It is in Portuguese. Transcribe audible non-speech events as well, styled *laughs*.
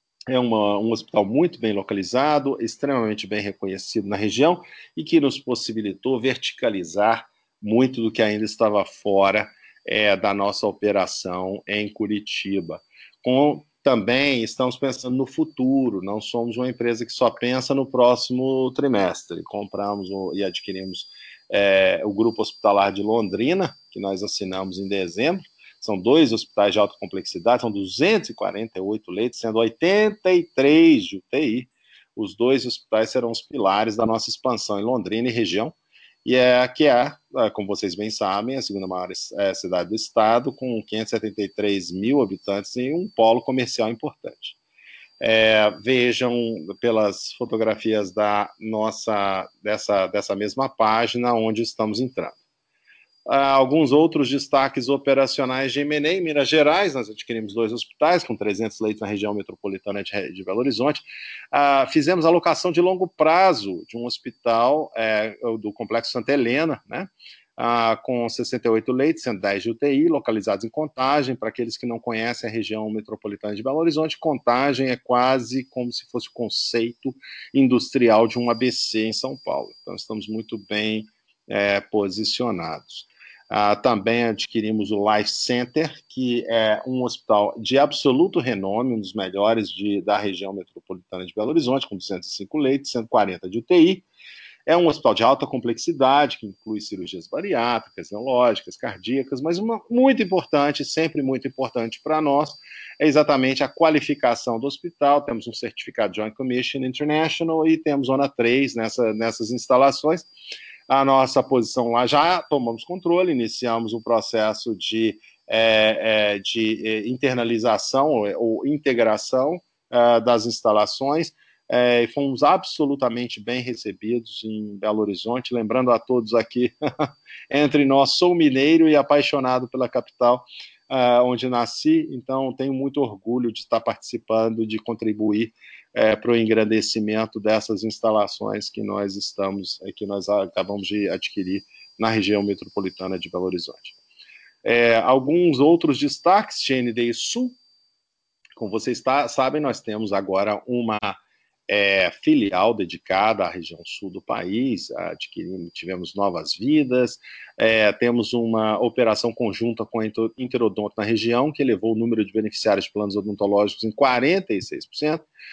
É uma, um hospital muito bem localizado, extremamente bem reconhecido na região e que nos possibilitou verticalizar muito do que ainda estava fora é, da nossa operação em Curitiba. Com, também estamos pensando no futuro, não somos uma empresa que só pensa no próximo trimestre. Compramos e adquirimos é, o Grupo Hospitalar de Londrina, que nós assinamos em dezembro. São dois hospitais de alta complexidade, são 248 leitos, sendo 83 de UTI. Os dois hospitais serão os pilares da nossa expansão em Londrina e região e é que é, é, como vocês bem sabem, a segunda maior é, cidade do estado, com 573 mil habitantes e um polo comercial importante. É, vejam pelas fotografias da nossa dessa, dessa mesma página onde estamos entrando. Ah, alguns outros destaques operacionais de M&A em Minas Gerais, nós adquirimos dois hospitais com 300 leitos na região metropolitana de, Belo Horizonte. Ah, fizemos a locação de longo prazo de um hospital é, do Complexo Santa Helena, né? Ah, com 68 leitos, 110 de UTI, localizados em Contagem. Para aqueles que não conhecem a região metropolitana de Belo Horizonte, Contagem é quase como se fosse o conceito industrial de um ABC em São Paulo. Então, estamos muito bem é, posicionados. Uh, também adquirimos o Life Center, que é um hospital de absoluto renome, um dos melhores de, da região metropolitana de Belo Horizonte, com 205 leitos, 140 de UTI. É um hospital de alta complexidade, que inclui cirurgias bariátricas, neurológicas, cardíacas, mas uma muito importante, sempre muito importante para nós, é exatamente a qualificação do hospital. Temos um certificado Joint Commission International e temos Zona 3 nessa, nessas instalações a nossa posição lá, já tomamos controle, iniciamos um processo de, é, é, de é, internalização ou integração é, das instalações. É, e fomos absolutamente bem recebidos em Belo Horizonte. Lembrando a todos aqui, *laughs* entre nós, sou mineiro e apaixonado pela capital, uh, onde nasci, então tenho muito orgulho de estar participando, de contribuir é, para o engrandecimento dessas instalações que nós estamos, é, que nós acabamos de adquirir na região metropolitana de Belo Horizonte. É, alguns outros destaques, GND Sul, como vocês tá, sabem, nós temos agora uma é, filial dedicada à região sul do país, adquirimos, tivemos novas vidas, é, temos uma operação conjunta com a Interodonto na região, que elevou o número de beneficiários de planos odontológicos em 46%,